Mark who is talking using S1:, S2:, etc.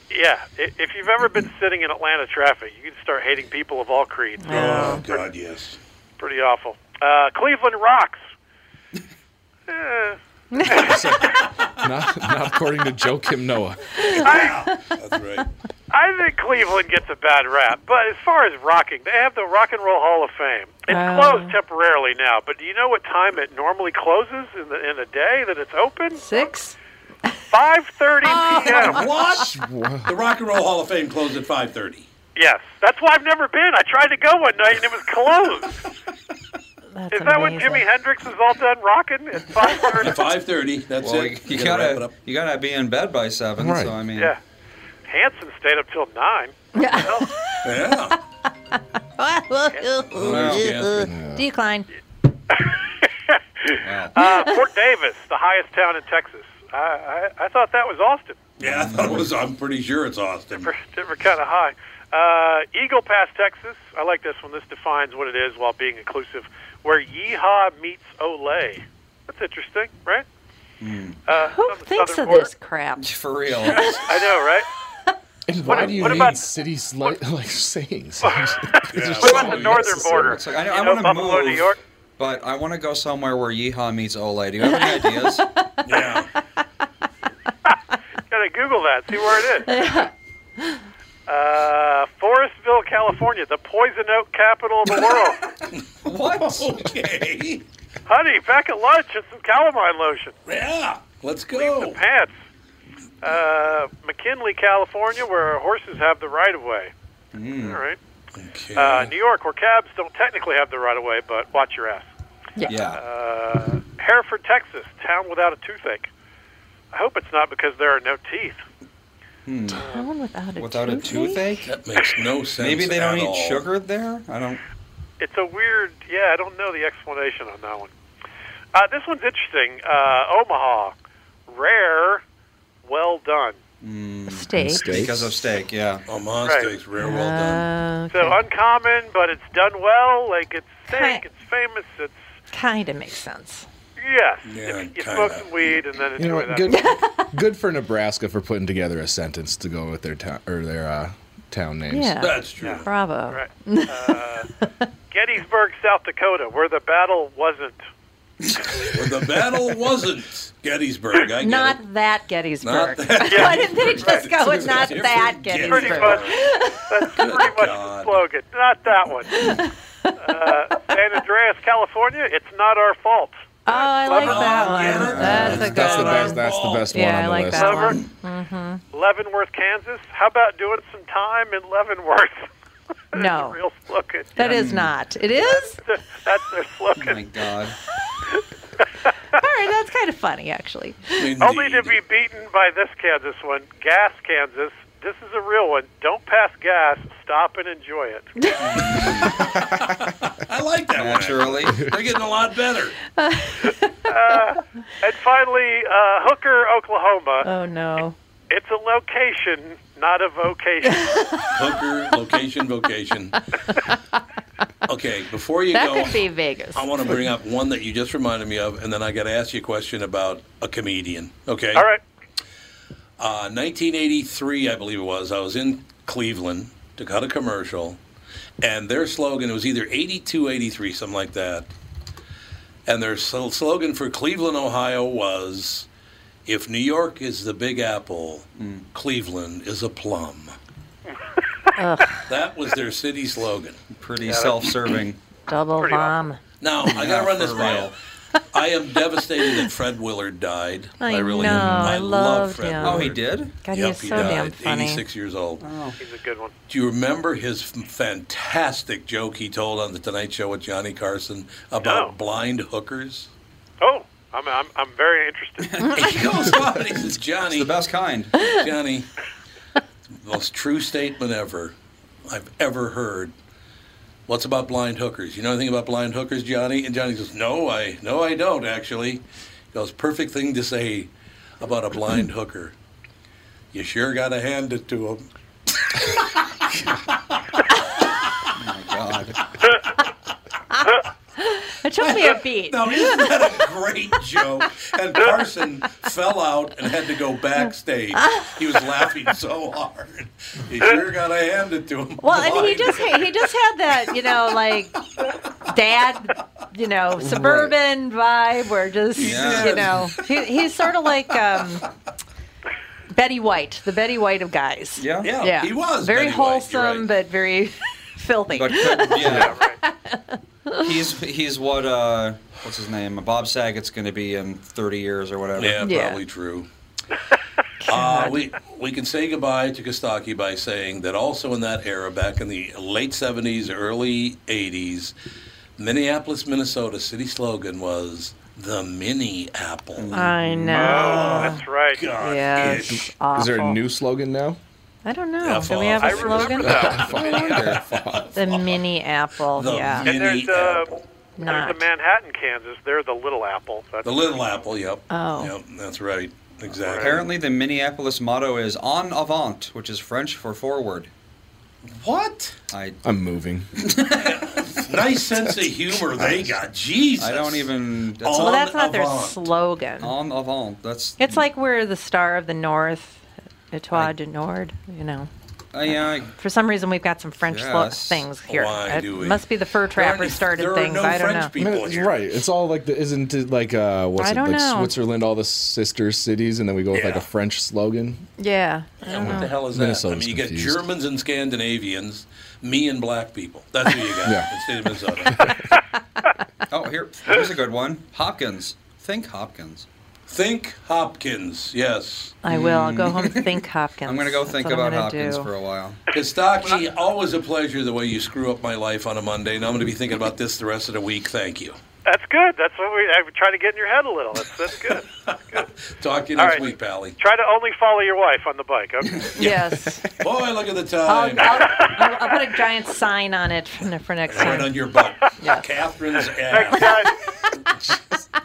S1: Yeah, i- if you've ever been sitting in Atlanta traffic, you can start hating people of all creeds.
S2: Oh, God, yes.
S1: Pretty awful. Uh, Cleveland rocks. Eh.
S3: not, not according to Joe Kim Noah.
S1: I, I think Cleveland gets a bad rap, but as far as rocking, they have the Rock and Roll Hall of Fame. It's
S4: Oh.
S1: closed temporarily now, but do you know what time it normally closes in the in a day that it's open?
S5: Six.
S1: Five thirty p.m.
S2: what? the Rock and Roll Hall of Fame closed at 5.30.
S1: Yes, that's why I've never been. I tried to go one night and it was closed. Is that when Jimi Hendrix is all done rocking at five thirty?
S2: Five thirty. That's
S6: well,
S2: it.
S6: You,
S2: You gotta
S6: gotta,
S2: wrap it
S6: you gotta be in bed by seven.
S2: Right.
S6: So I mean,
S1: Yeah. Hanson stayed up till nine.
S2: Yeah.
S5: Decline.
S1: uh, Fort Davis, the highest town in Texas. I, I, I thought that was Austin.
S2: Yeah, I thought it was, I'm pretty sure it's Austin.
S1: Different kind of high. Uh, Eagle Pass, Texas. I like this one. This defines what it is while being inclusive. Where yeehaw meets Olay. That's interesting, right? Uh, Who
S5: Thanks for this crap.
S6: For real.
S1: I know, right?
S3: And
S1: What
S3: why
S1: a-
S3: do you
S1: what
S3: need
S1: about-
S3: cities like, like sayings?
S1: What about the northern border?
S6: It's like, I, know,
S1: You
S6: I want to
S1: Buffalo,
S6: move,
S1: New York.
S6: but I want to go somewhere where Yeehaw meets Olay. Do you have any ideas?
S2: yeah.
S1: Gotta Google that. See where it is. Uh, Forestville, California, the poison oak capital of the world.
S6: what?
S2: Okay.
S1: Honey, back at lunch and some calamine lotion.
S2: Yeah, let's go.
S1: Leave the pants. Uh, McKinley, California, where horses have the right of way. All right. Uh, New York, where cabs don't technically have the right of way, but watch your ass.
S6: Yeah.
S1: Uh, Hereford, Texas, town without a toothache. I hope it's not because there are no teeth.
S5: Town without a
S6: Without a toothache?
S2: That makes no sense.
S6: Maybe they don't
S2: at
S6: eat
S2: all.
S6: sugar there. I don't.
S1: It's a weird, yeah, I don't know the explanation on that one. Uh, this one's interesting. Uh, Omaha, rare, well done.
S5: Steak.
S6: Because of steak, yeah.
S2: Oh, mom
S1: Right.
S2: steaks, rare, well done.
S1: So uncommon, but it's done well. Like it's steak, it's famous, it's
S5: Kind of makes sense.
S1: Yes.
S2: Yeah,
S1: if you
S2: kinda.
S1: smoke some weed and then enjoy
S3: You know,
S1: that.
S3: what, good, good for Nebraska for putting together a sentence to go with their town or their uh, town names.
S5: Yeah. That's true. Uh, Yeah. Bravo.
S1: Right. Uh, Gettysburg, South Dakota, where the battle wasn't.
S2: Well, the battle wasn't Gettysburg. I get
S5: Not
S2: it.
S5: that Gettysburg.
S2: Not that
S5: Why didn't they just go with not
S2: Different
S5: that
S2: Gettysburg.
S5: Gettysburg?
S1: Pretty much. That's pretty much the slogan. Not that one. Uh, San Andreas, California, it's not our fault.
S5: Oh, I like that one. That's a good
S3: That's the
S5: one.
S3: best. That's the best
S5: yeah,
S3: one on
S5: I
S3: the
S5: like
S3: list.
S5: that one. Mhm.
S1: Leavenworth, Kansas. How about doing some time in Leavenworth?
S5: No.
S1: Real slogan.
S5: Oh. That is not. It is?
S1: That's their slogan.
S6: my God.
S5: All right, that's kind of funny, actually.
S1: Only to be beaten by this Kansas one, Gas, Kansas. This is a real one. Don't pass gas. Stop and enjoy it.
S2: I like that
S6: Naturally.
S2: one. They're getting a lot better.
S1: Uh, and finally, uh, Hooker, Oklahoma.
S5: Oh, no.
S1: It's a location, not a vocation.
S2: Hooker, location, vocation. Okay, before you
S5: That
S2: go,
S5: could be Vegas.
S2: I want to bring up one that you just reminded me of, and then I got to ask you a question about a comedian. Okay.
S1: All right.
S2: Uh, 1983, I believe it was. I was in Cleveland to cut a commercial, and their slogan it was either 82, 83, something like that. And their sl- slogan for Cleveland, Ohio was, "If New York is the Big Apple, Cleveland is a plum." that was their city slogan.
S6: Pretty self-serving.
S5: Double bomb.
S2: Now I gotta
S6: Yeah,
S2: run this
S6: for
S2: by you. I am devastated that Fred Willard died.
S5: I
S2: really
S5: know,
S2: am.
S5: I
S2: I love
S5: loved
S2: Fred
S5: him.
S2: Willard.
S5: Oh, he
S6: did?
S5: God, he
S2: yep,
S5: was so damn
S2: died,
S5: funny.
S2: 86 years old.
S1: He's a good one.
S2: Do you remember his f- fantastic joke he told on the Tonight Show with Johnny Carson about blind hookers?
S1: Oh, I'm, I'm, I'm very interested.
S2: He goes on and he says, Johnny. the
S6: best kind.
S2: Johnny, most true statement ever I've ever heard. What's about blind hookers? You know anything about blind hookers, Johnny? And Johnny says, No, I no I don't actually. He goes, perfect thing to say about a blind hooker. You sure gotta hand it to him.
S5: It took me a beat.
S2: Now, isn't that a great joke? And Carson fell out and had to go backstage. He was laughing so hard. You sure got to hand it to him.
S5: Well, and he just he just had that you know like dad you know suburban vibe where just
S2: Yeah.
S5: you know he, he's sort of like um, Betty White, the Betty White of guys.
S6: Yeah. Yeah,
S5: yeah.
S6: he was
S5: very
S6: Betty White,
S5: wholesome
S6: you're
S5: but very filthy.
S6: But could- yeah, he's he's what uh, what's his name? Bob Saget's going to be in 30 years or whatever.
S2: Yeah, Yeah. probably true. Uh, we we can say goodbye to Kostaki by saying that also in that era, back in the late '70s, early '80s, Minneapolis, Minnesota city slogan was the mini apple.
S6: Mm.
S5: I know.
S1: that's right.
S2: Oh, God,
S5: Mm. Yeah,
S2: ish.
S5: it's
S3: Is there a
S5: awful.
S3: new slogan now?
S6: Oh.
S5: I don't know.
S3: Yeah,
S5: Do we have a
S3: I
S5: slogan?
S3: remember
S5: I
S3: that.
S5: wonder. the mini apple.
S2: The
S5: yeah.
S1: And there's uh, there's
S5: Not.
S1: the Manhattan, Kansas. They're the Little Apple. That's
S2: The Little Apple, yep.
S5: Oh.
S2: Yep, that's right. Exactly.
S6: Apparently, the Minneapolis motto is "En avant," which is French for forward.
S2: What?
S6: I
S3: I'm moving.
S2: nice sense of humor they got. Jesus.
S6: I don't even. That's en
S5: well, Oh, that's not their
S6: avant.
S5: slogan.
S6: En avant. That's.
S5: It's like we're the Star of the North, Etoile du Nord. You know.
S6: Uh, yeah, I-
S5: For some reason, we've got some French slo-
S6: Yes.
S5: things here.
S6: Why
S5: it
S6: do we?
S5: must be the fur
S6: There are
S5: trapper
S6: any-
S5: started
S6: there are
S5: things.
S6: no
S5: I don't
S6: French
S5: know.
S3: I mean, it's right. It's all like the isn't it like uh what's
S5: I
S3: it
S5: don't
S3: like
S5: know.
S3: Switzerland, all the sister cities, and then we go with like a French slogan.
S5: Yeah.
S2: And what the hell is that? I
S3: Minnesota's
S2: mean, you
S3: confused.
S2: got Germans and Scandinavians, me and black people. That's who you got
S3: Yeah.
S2: in the state of Minnesota.
S6: oh, here, here's a good one. Hopkins. Think Hopkins.
S2: Think Hopkins. Yes.
S5: I will. I'll go home and think Hopkins.
S6: Mm. I'm gonna go
S5: That's
S6: think
S5: what I'm
S6: about
S5: gonna
S6: Hopkins
S5: do.
S6: for a while.
S2: Kostaki, always a pleasure the way you screw up my life on a Monday, and I'm going to be thinking about this the rest of the week. Thank you.
S1: that's good. That's what we. I try to get in your head a little. That's that's good.
S2: Talk to you
S1: All
S2: next
S1: right.
S2: week, Pally.
S1: try to only follow your wife on the bike. Okay.
S5: Yes.
S2: Boy, look at the
S5: I'll,
S2: time.
S5: I'll, I'll, I'll put a giant sign on it for, for next
S2: Right
S5: time.
S2: on your butt. Catherine's ass.